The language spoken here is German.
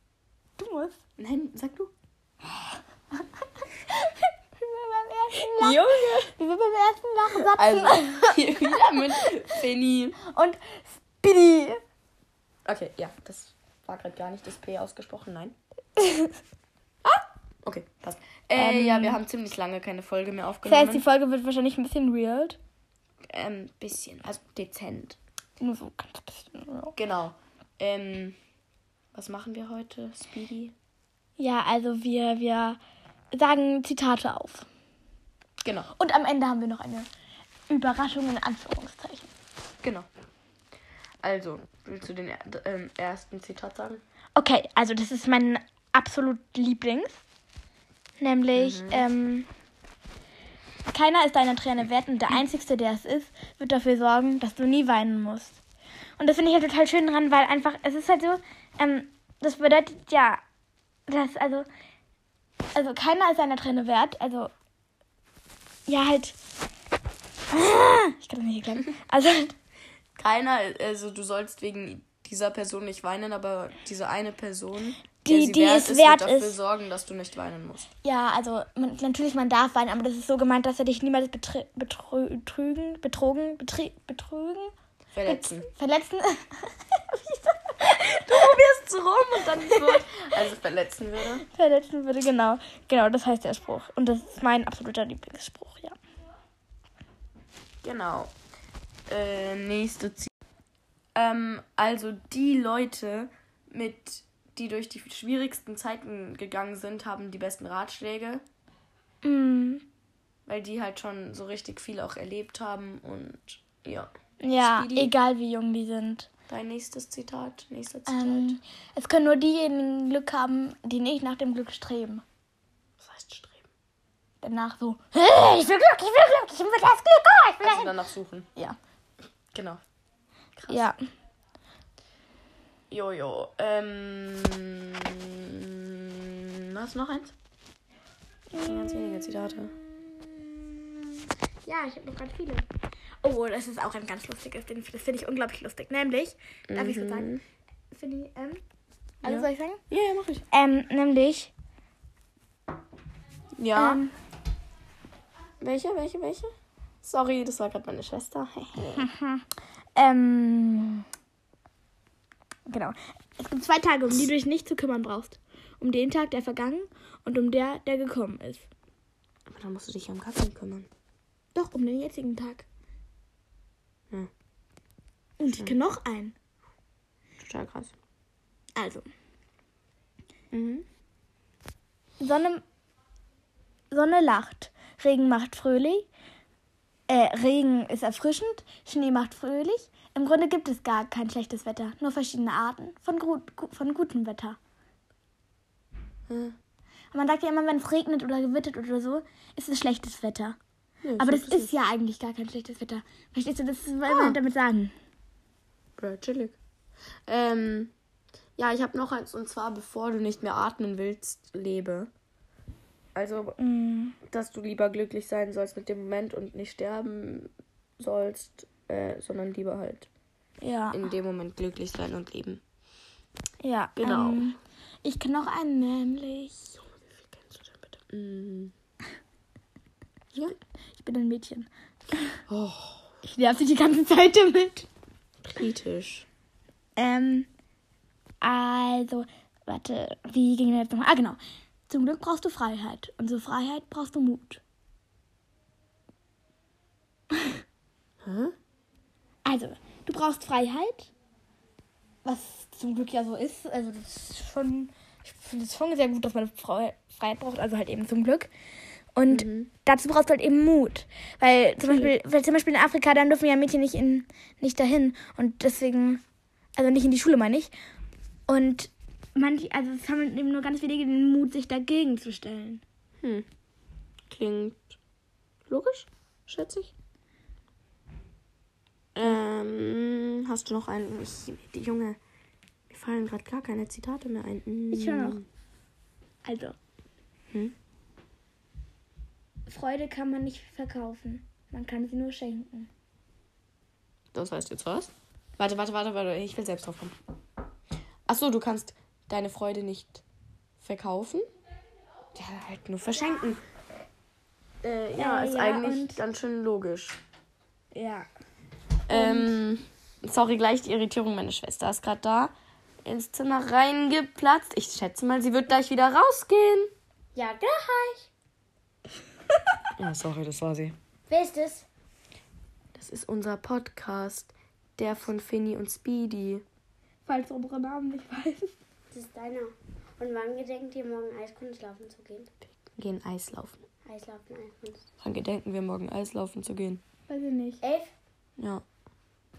Du musst. Nein, sag du. Wie wir beim ersten, Junge. Lach- wie wir beim ersten Lachsatz Also, hier wieder mit Feni. und Speedy. Okay, ja, das war gerade gar nicht das P ausgesprochen, nein. ah, okay, passt. Äh, Ähm. ja, wir haben ziemlich lange keine Folge mehr Das heißt, die aufgenommen. Folge wird wahrscheinlich ein bisschen weird. Ähm, bisschen, also dezent. Nur so ganz bisschen. ja. Genau. Ähm, was machen wir heute, Speedy? Ja, also wir, wir sagen Zitate auf. Genau, Und am Ende haben wir noch eine Überraschung in Anführungszeichen. genau. Also, willst du den er- ähm, ersten Zitat sagen? Okay, also das ist mein absolut Lieblings. Nämlich, ähm, keiner ist deiner Träne wert und der Einzige, der es ist, wird dafür sorgen, dass du nie weinen musst. Und das finde ich halt total schön dran, weil einfach, es ist halt so, ähm, das bedeutet ja, dass, also, also keiner ist deiner Träne wert, also, ja, halt, ich kann das nicht erklären. Also, Keiner, also du sollst wegen dieser Person nicht weinen, aber diese eine Person, Die- der sie die es wird wert dafür ist. sorgen, dass du nicht weinen musst. Ja, also man, natürlich, man darf weinen, aber das ist so gemeint, dass er dich niemals betr betrü betrügen, betrogen, betri betrügen, Verletzen. verletzen. probierst es rum und dann wird. Also verletzen würde. verletzen würde, genau. Genau, das heißt der Spruch. Und das ist mein absoluter Lieblingsspruch, ja. Genau. Äh, nächste Ziel. Ähm, also die Leute, mit die durch die schwierigsten Zeiten gegangen sind, haben die besten Ratschläge, weil die halt schon so richtig viel auch erlebt haben und ja. Ja, Speedy. egal wie jung die sind. Dein nächstes Zitat, nächster Zitat. Ähm, es können nur diejenigen Glück haben, die nicht nach dem Glück streben. Was heißt streben? Danach so, "Hey, ich will Glück, ich will Glück, ich will das Glück, oh, ich will Also dahin. danach suchen. Ja, Genau. Krass. ja. Jojo. Ähm. Hast du noch eins? Das sind ganz wenige Zitate. Ja, ich habe noch ganz viele. Oh, das ist auch ein ganz lustiges Ding. Das finde ich unglaublich lustig. Nämlich, darf ich so sagen? Finde ich, ähm, also Ja. soll ich sagen? Ja, ja, mach ich. Ähm, nämlich, Ja. ähm, welche, welche, welche? Sorry, das war gerade meine Schwester. ähm, genau. Es gibt zwei Tage, um die du dich nicht zu kümmern brauchst. Um den Tag, der vergangen und um der, der gekommen ist. Aber dann musst du dich ja um Katzen kümmern. Doch, um den jetzigen Tag. Hm. Und ich kenne noch einen. Total krass. Also, Mhm. Sonne, Sonne lacht, Regen macht fröhlich, äh, Regen ist erfrischend, Schnee macht fröhlich. Im Grunde gibt es gar kein schlechtes Wetter, nur verschiedene Arten von, gut, gu- von gutem Wetter. Hm. Und man sagt ja immer, wenn es regnet oder gewittert oder so, ist es schlechtes Wetter. Ja, Aber das so ist ja eigentlich gar kein schlechtes Wetter. Verstehst du, das ist, was wir damit sagen? Ja, chillig. Ähm. Ja, ich habe noch eins. Und zwar, bevor du nicht mehr atmen willst, lebe. Also, dass du lieber glücklich sein sollst mit dem Moment und nicht sterben sollst, äh, sondern lieber halt Ja, in dem Moment glücklich sein und leben. ja. genau. Ähm, ich kenne noch einen, nämlich, Wie viel kennst du denn bitte? Mm. Ja. ich bin ein Mädchen. Oh, Ich nerv dich die ganze Zeit damit. kritisch. Ähm, also, warte, wie ging der jetzt nochmal? Ah, genau. Zum Glück brauchst du Freiheit. Und zur Freiheit brauchst du Mut. Also, du brauchst Freiheit. Was zum Glück ja so ist. Also, das ist schon. Ich finde es schon sehr gut, dass man Frei- Freiheit braucht. Also, halt eben zum Glück. Und dazu brauchst du halt eben Mut. Weil zum, Beispiel, weil zum Beispiel in Afrika, dann dürfen ja Mädchen nicht, in, nicht dahin. Und deswegen. Also, nicht in die Schule, meine ich. Und manche. Also, es haben eben nur ganz wenige den Mut, sich dagegen zu stellen. Klingt logisch, schätze ich. Ähm, hast du noch einen? Ich, die Junge, mir fallen gerade gar keine Zitate mehr ein. Mm. Ich höre noch. Also. Hm? Freude kann man nicht verkaufen. Man kann sie nur schenken. Das heißt jetzt was? Warte, warte, warte, warte. Ich will selbst drauf kommen. Achso, du kannst deine Freude nicht verkaufen. Ja, halt nur verschenken. Äh, ja, Äh, ist ja, eigentlich und- ganz schön logisch. Ja. Ähm, sorry, gleich die Irritierung. Meine Schwester ist gerade da ins Zimmer reingeplatzt. Ich schätze mal, sie wird gleich wieder rausgehen. Ja, gleich. Ja, sorry, das war sie. Wer ist es? Das ist unser Podcast. Der von Finny und Speedy. Falls du unsere Namen nicht weißt. Das ist deiner. Und wann gedenkt ihr morgen Eiskunstlaufen zu gehen? Wir gehen Eislaufen. Eislaufen, Eiskunst. Wann gedenken wir morgen Eislaufen zu gehen? Weiß ich nicht. Elf? Ja.